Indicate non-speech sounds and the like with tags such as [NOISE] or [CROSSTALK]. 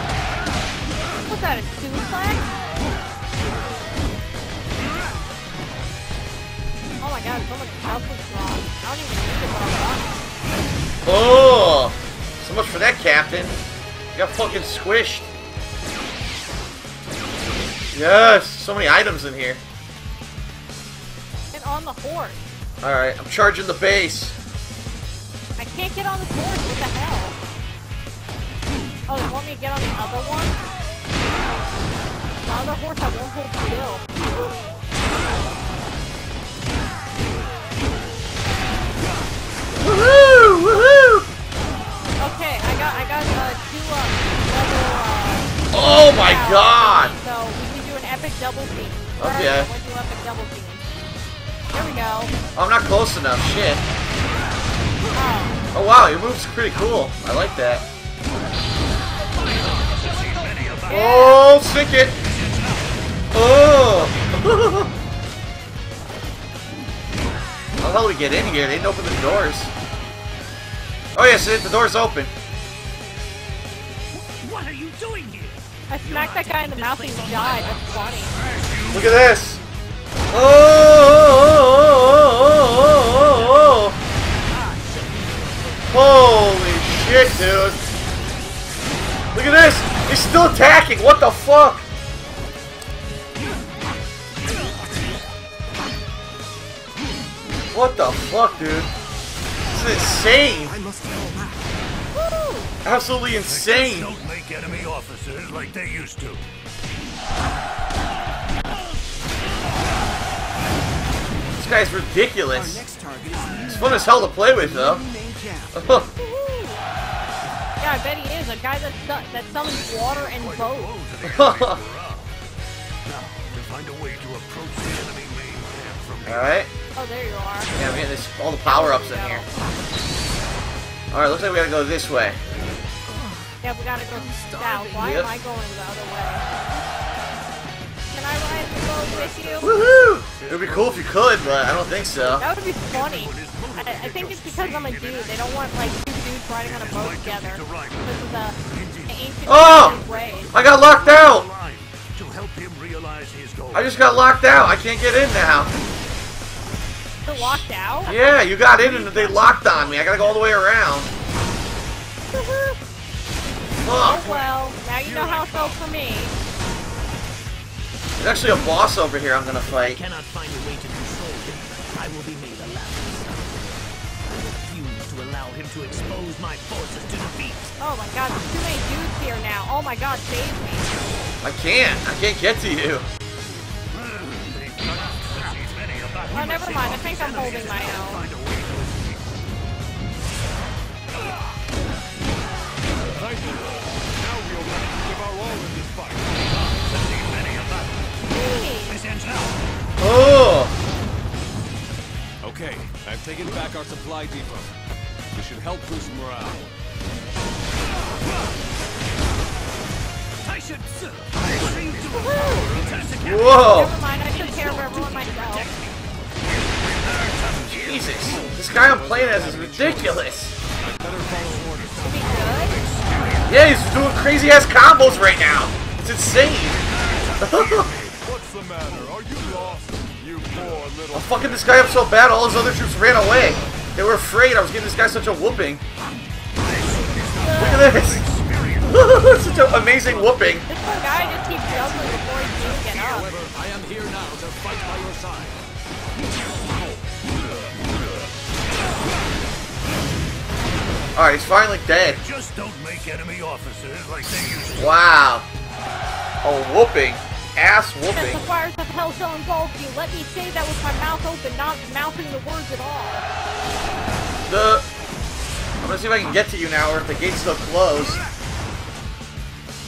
What's that, a suplex? Oh my god, so much was wrong. I don't even need it, but I'm. Oh! So much for that, Captain. You got fucking squished. Yes! So many items in here. Get on the horse. Alright, I'm charging the base. I can't get on the horse. What the hell? Oh, they want me to get on the other one? The other horse I won't hold still. Woohoo! Woohoo! Okay, I got I got uh, two uh, level uh, Oh my god! So we can do an epic double team. Okay. Alright, we'll do epic double team. Here we go. I'm not close enough. Shit. Oh. Oh wow, your move's pretty cool. I like that. Oh, sink it! Oh! How the hell we get in here? They didn't open the doors. Oh yes, the door's open. What are you doing here? I smacked that guy in the mouth and he died. That's funny. Look at this! Oh! oh, oh, oh, oh, oh, oh. Holy shit, dude! Look at this! He's still attacking! What the fuck? What the fuck, dude? This is insane! I must fall back. Absolutely insane! Don't make enemy officers like they used to. This guy's ridiculous. next target is It's fun as hell to play with, though. the main camp. Woohoo. [LAUGHS] Yeah, I bet he is. A guy that, su- that summons water and boats. Close to the [LAUGHS] enemy's morale. Now, to find a way to approach the enemy main camp from the Alright. Oh, there you are. Yeah, we got this, all the power-ups in here. Alright, looks like we gotta go this way. Yeah, we gotta go south. Why Yep. am I going the other way? Can I ride the boat with you? Woohoo! It would be cool if you could, but I don't think so. That would be funny. I, I think it's because I'm a dude. They don't want like two dudes riding on a boat together. This is a ancient Oh! way. I got locked out! to help him realize his goal. I just got locked out. I can't get in now. They're locked out. Yeah, you got in and they locked on me. I gotta go all the way around. [LAUGHS] Oh well, now you know how it felt for me. There's actually a boss over here I'm gonna fight. I fight. cannot find a way to control him. I will be made a laughing stock. I refuse to allow him to expose my forces to defeat. Oh my god, there's too many dudes here now. Oh my god, save me. I can't. I can't get to you. Oh, never mind. I think I'm holding my own. Hey. I've taken back our supply depot. This should help boost morale. I should. I seem Whoa! Never mind. I took care of everyone myself. Jesus. This guy I'm playing as is ridiculous. Better follow orders. To be good. Yeah, he's doing crazy ass combos right now. It's insane. [LAUGHS] What's the matter? I'm fucking this guy up so bad, all his other troops ran away. They were afraid I was giving this guy such a whooping. Look at this. [LAUGHS] such an amazing whooping. This poor guy just keeps juggling before he can get up. However, I am here now to fight by your side. Alright, he's finally dead. Just don't make enemy officers like they used to. Wow. A whooping. Ass whooping. the fires of hell shall engulf you, let me say that with my mouth open, not mouthing the words at all. The... I'm gonna see if I can get to you now, or if the gate's still closed.